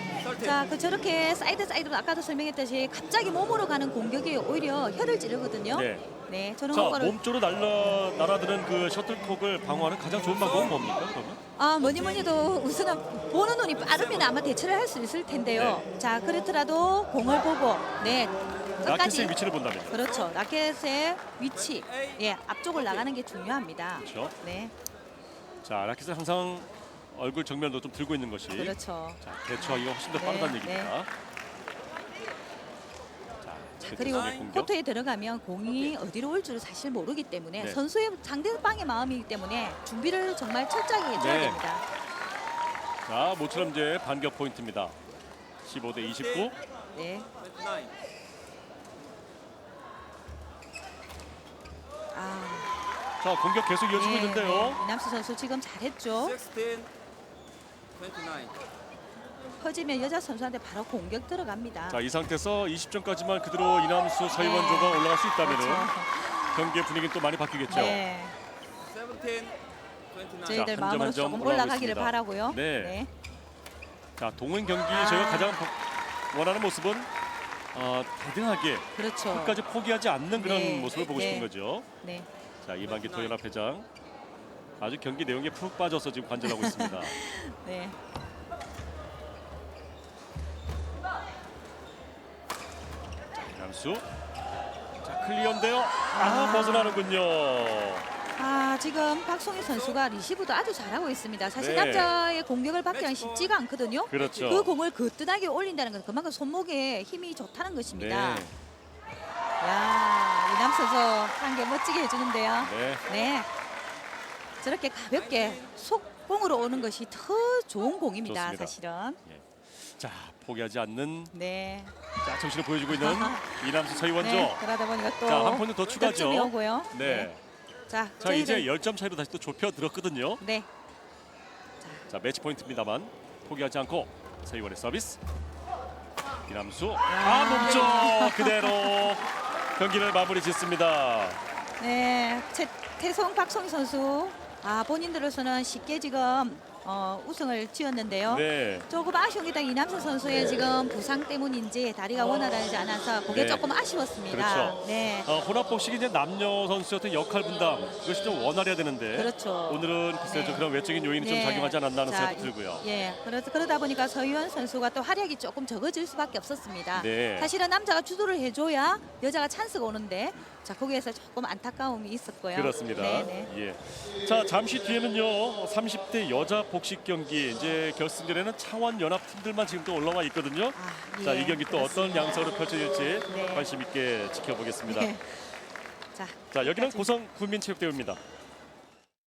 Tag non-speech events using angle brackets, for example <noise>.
13. 자, 그 저렇게 사이드 사이드로 아까도 설명했듯이 갑자기 몸으로 가는 공격이 오히려 혀를 찌르거든요. 네. 네, 저런 자, 거를 몸쪽으로 날라 날아드는 그 셔틀콕을 방어하는 가장 좋은 방법은 뭡니까? 그러면? 아 뭐니 뭐니 도 우선은 보는 눈이 빠르면 아마 대처를 할 수 있을 텐데요. 자 그렇더라도 공을 보고 네 라켓의 위치를 본다면. 그렇죠 라켓의 위치 예 앞쪽을 나가는 게 중요합니다. 그렇죠. 네 자, 라켓을 항상 얼굴 정면으로 좀 들고 있는 것이 그렇죠. 자, 대처하기가 훨씬 더 네, 빠르다는 네. 얘기입니다. 자, 그리고 공격. 코트에 들어가면 공이 어디로 올 줄 사실 모르기 때문에 네. 선수의 상대방의 마음이기 때문에 준비를 정말 철저하게 해줘야 네. 됩니다. 자, 모처럼 이제 반격 포인트입니다. 15 대 29. 네. 29. 아, 자, 공격 계속 이어지고 네, 있는데요. 네. 이남수 선수 지금 잘했죠. 16. 29. 퍼지면 여자 선수한테 바로 공격 들어갑니다. 자, 이 상태에서 20점까지만 그대로 이남수 서희원조가 네. 올라갈 수 있다면 그렇죠. 경기의 분위기는 또 많이 바뀌겠죠. 네. 17. 29. 저희들 한 마음으로 조금 올라가기를 있습니다. 바라고요. 네. 자, 동호인 경기 아. 저희가 가장 원하는 모습은 어, 대등하게 그렇죠. 끝까지 포기하지 않는 그런 네. 모습을 보고 네. 싶은 거죠. 네. 자, 이만기 도연합 회장 아주 경기 내용에 푹 빠져서 지금 관전하고 있습니다. <laughs> 네. 이남수. 자, 클리어인데요. 아, 벗어나는군요. 아, 지금 박송희 선수가 리시브도 아주 잘하고 있습니다. 사실 네. 남자의 공격을 받기 는 쉽지가 않거든요. 그렇죠. 그 공을 거뜬하게 올린다는 건 그만큼 손목에 힘이 좋다는 것입니다. 네. 야, 이 남 선수 한개 멋지게 해주는데요. 네. 네. 저렇게 가볍게 속공으로 오는 것이 더 좋은 공입니다. 좋습니다. 사실은. 자, 포기하지 않는 네. 자, 정신을 보여주고 있는 <laughs> 이남수 서희원조. 네. 그러다 보니까 또 자, 한 포인트 더 추가죠. 오고요. 네. 자, 자, 이제 저희들 10점 차이로 다시 또 좁혀 들었거든요. 네. 자, 매치 포인트입니다만 포기하지 않고 서희원의 서비스. 이남수. 아, 야. 몸쪽 그대로 <laughs> 경기를 마무리 짓습니다. 네, 최태성 박성희 선수 아 본인들로서는 쉽게 지금 어, 우승을 지었는데요. 네. 조금 아쉬운 게 이남수 선수의 지금 부상 때문인지 다리가 원활하지 않아서 그게 네. 조금 아쉬웠습니다. 그렇죠. 네, 어, 혼합복식이 이제 남녀 선수였던 역할 분담 이것이 좀 원활해야 되는데 그렇죠. 오늘은 글쎄요 네. 좀 그런 외적인 요인이 좀 네. 작용하지 않았나 하는 자, 생각이 들고요. 예, 그러, 그러다 보니까 서희원 선수가 또 활약이 조금 적어질 수밖에 없었습니다. 네. 사실은 남자가 주도를 해줘야 여자가 찬스가 오는데 자 거기에서 조금 안타까움이 있었고요. 그렇습니다. 네, 네. 예. 자 잠시 뒤에는요 30대 여자 복식 경기 이제 결승전에는 창원 연합 팀들만 지금 또 올라와 있거든요. 아, 자 예, 이 경기 또 어떤 그렇습니다. 양상으로 펼쳐질지 네. 관심 있게 지켜보겠습니다. 네. 자, 자 여기는. 고성 국민체육대회입니다.